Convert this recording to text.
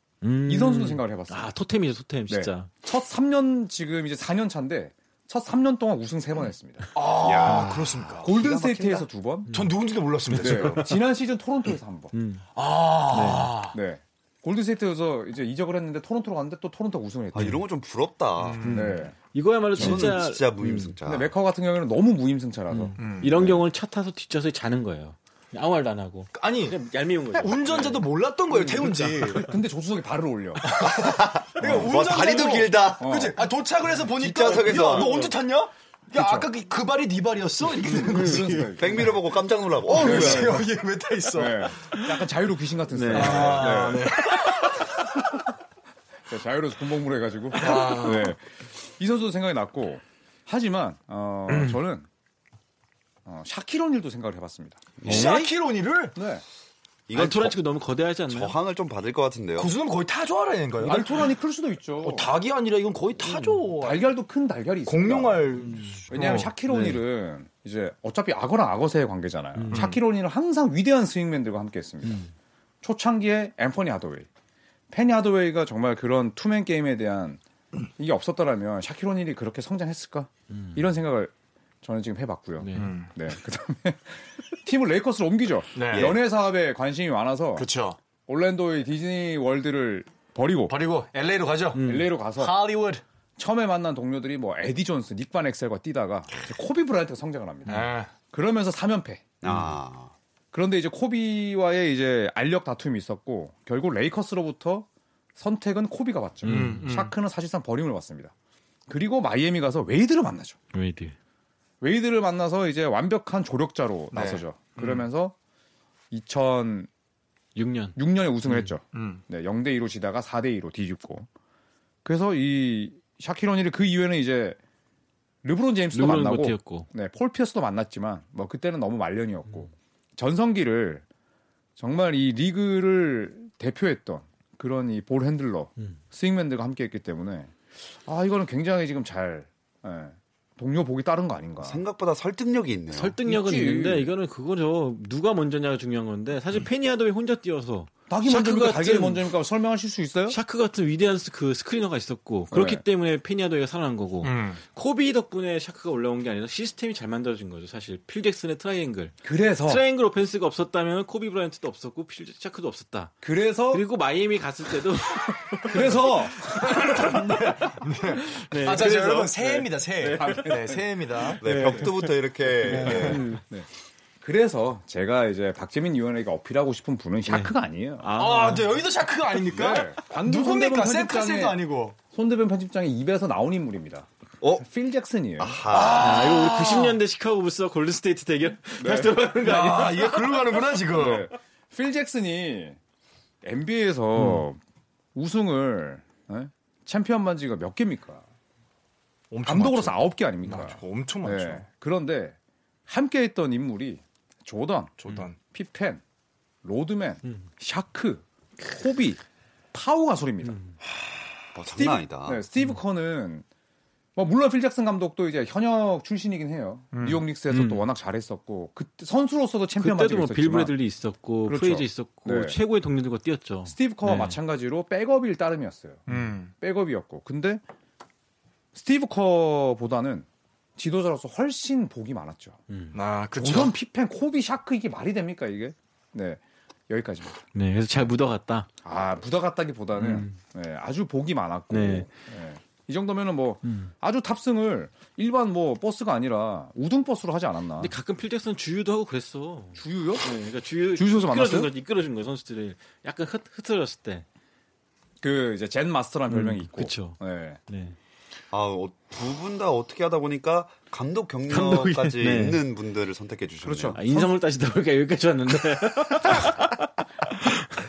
음. 이 선수도 생각을 해봤어요. 아, 토템이죠, 토템 네. 진짜. 첫 3년 지금 이제 4년 차인데 첫 3년 동안 우승 3번 했습니다. 아, 그렇습니까? 골든 스테이트에서 2번. 전 누군지도 몰랐습니다. 지금. 네. 지난 시즌 토론토에서 한 번. 음. 아. 네. 골든 스테이트에서 이제 이적을 했는데 토론토로 갔는데 또 토론토가 우승을 했죠. 아, 이런 건 좀 부럽다. 네. 이거야말로 저는 진짜, 진짜 음, 네. 무임승자. 근데 메카오 같은 경우에는 너무 무임승차라서 이런 경우는 차 타서 뒷좌석에 자는 거예요. 아무 말도 안 하고. 아니, 그냥 얄미운 거죠. 운전자도 몰랐던 거예요, 태운지. 근데 조수석에 발을 올려. 그러니까 와, 운전자도- 어, 뭐, 다리도 길다. 어. 그치? 아, 도착을 해서 보니까. 뒷좌석에서. 야, 너 언제 탔냐? 야, 아까 그, 그 발이 네 발이었어? 이렇게 되는 거지. 그런 스타일. 백미러 보고 깜짝 놀라고. 어, 뭐야. 그래요? 얘왜 타 있어? 네. 약간 자유로 귀신 같은 스타일. 아, 네. 네, 자유로서 군복무를 해가지고. 네. 이 선수도 생각이 났고. 하지만, 어, 음. 저는, 어, 샤키로닐도 생각을 해봤습니다. 샤키로니를? 네. 이건 저, 알토란치고 너무 거대하지 않나요? 저항을 좀 받을 것 같은데요. 고수는 그 거의 타조하라는 거예요. 알토란이 클 수도 있죠. 어, 닭이 아니라 이건 거의 타조. 달걀도 큰 달걀이 있어요. 공룡알. 왜냐하면 어. 네. 샤키로닐은 이제 어차피 악어랑 악어새의 관계잖아요. 음. 샤키로닐은 항상 위대한 스윙맨들과 함께했습니다. 초창기에 앰퍼니 하더웨이, 페니 하더웨이가 정말 그런 투맨 게임에 대한 음. 이게 없었더라면 샤키로닐이 그렇게 성장했을까? 이런 생각을 저는 지금 해봤고요. 네. 네. 그다음에 팀을 레이커스로 옮기죠. 네. 연예 사업에 관심이 많아서 그렇죠. 올랜도의 디즈니 월드를 버리고 버리고 LA로 가죠. LA로 가서 할리우드. 처음에 만난 동료들이 뭐 에디 존스, 닉반 엑셀과 뛰다가 이제 코비 브라이트가 성장을 합니다. 네. 그러면서 3연패. 아. 그런데 이제 코비와의 이제 알력 다툼이 있었고 결국 레이커스로부터 선택은 코비가 받죠. 샤크는 사실상 버림을 받습니다. 그리고 마이애미 가서 웨이드를 만나죠. 웨이드. 웨이드를 만나서 이제 완벽한 조력자로 나서죠. 그러면서 2006년에 6년. 우승을 했죠. 음. 네, 0대 2로 지다가 4대 2로 뒤집고. 그래서 이 샤키로니를 그 이후에는 이제 르브론 제임스도 누구는 만나고 못했고. 네, 폴 피어스도 만났지만 뭐 그때는 너무 말년이었고 전성기를 정말 이 리그를 대표했던 그런 이 볼 핸들러 음. 스윙맨들과 함께했기 때문에 아 이거는 굉장히 지금 잘 예, 동료 보기 따른 거 아닌가. 생각보다 설득력이 있네요. 설득력은 있지. 있는데 이거는 그거죠. 누가 먼저냐가 중요한 건데 음. 사실 페니아도에 혼자 뛰어서 닭이 먼저입니까? 그 같은- 달걀이 먼저입니까? 설명하실 수 있어요? 샤크 같은 위대한 스- 그 스크리너가 있었고 그렇기 네. 때문에 페니아도가 살아난 거고 코비 덕분에 샤크가 올라온 게 아니라 시스템이 잘 만들어진 거죠. 사실 필 잭슨의 트라이앵글. 그래서 트라이앵글 오펜스가 없었다면 코비 브라이언트도 없었고 필 샤크도 없었다. 그래서 그리고 마이애미 갔을 때도 그래서 네, 아, 자, 그래서- 자, 여러분, 새해입니다, 새해. 네, 새해입니다. 네, 벽두부터 이렇게 네. 그래서 제가 이제 박재민 위원에게 어필하고 싶은 분은 샤크가 아니에요. 아, 근데 여기도 샤크가 네. 아닙니까? 방금 네. 어? 누굽니까? 손대범 샘 편집장의- 카셀도 아니고. 손대변 편집장의 입에서 나온 인물입니다. 어? 필 잭슨이에요. 아, 이거 우리 90년대 시카고 불스와 골든스테이트 대결 네. 다시 들어가는 거 아니야? 야, 이게 글로 가는구나, 지금. 음. 네. 필 잭슨이 NBA에서 우승을 예? 챔피언 반지가 몇 개입니까? 엄청 감독으로서 많죠. 아홉 개 아닙니까? 많죠. 엄청 많죠. 예. 그런데 함께했던 인물이 조던, 조던. 피펜, 로드맨, 음. 샤크, 코비, 파우 가솔입니다. 음. 어, 장난 아니다. 네, 음. 스티브 커는 뭐 물론 필 잭슨 감독도 이제 현역 출신이긴 해요. 뉴욕 닉스에서 또 워낙 잘했었고 그때 선수로서도 챔피언 음. 그때도 맞을 뭐 있었지만 빌브레들리 있었고 그렇죠. 프레이즈 있었고 네. 최고의 동료들과 뛰었죠. 스티브 커와 네. 마찬가지로 백업일 따름이었어요. 음. 백업이었고 근데 스티브 커보다는 지도자로서 훨씬 복이 많았죠. 아, 그쵸. 조던 피펜 코비 샤크 이게 말이 됩니까 이게? 네 여기까지입니다. 네, 그래서 잘 묻어갔다. 아 묻어갔다기보다는 네, 아주 복이 많았고 네. 네. 이 정도면은 뭐 아주 탑승을 일반 뭐 버스가 아니라 우등 버스로 하지 않았나? 근데 가끔 필잭슨 주유도 하고 그랬어. 주유요? 네, 그러니까 주유 주유소에서 이끌어준 만났어요? 거 이끌어준 거 선수들이 약간 흩, 흐트러졌을 때. 음, 그 이제 젠 마스터라는 별명이 있고. 그쵸. 네. 네. 아두 분 다 어떻게 하다 보니까 감독 경력까지 감독이- 네. 있는 분들을 선택해 주셨네요. 그렇죠. 아, 인성을 따지다 보니까 여기까지 왔는데.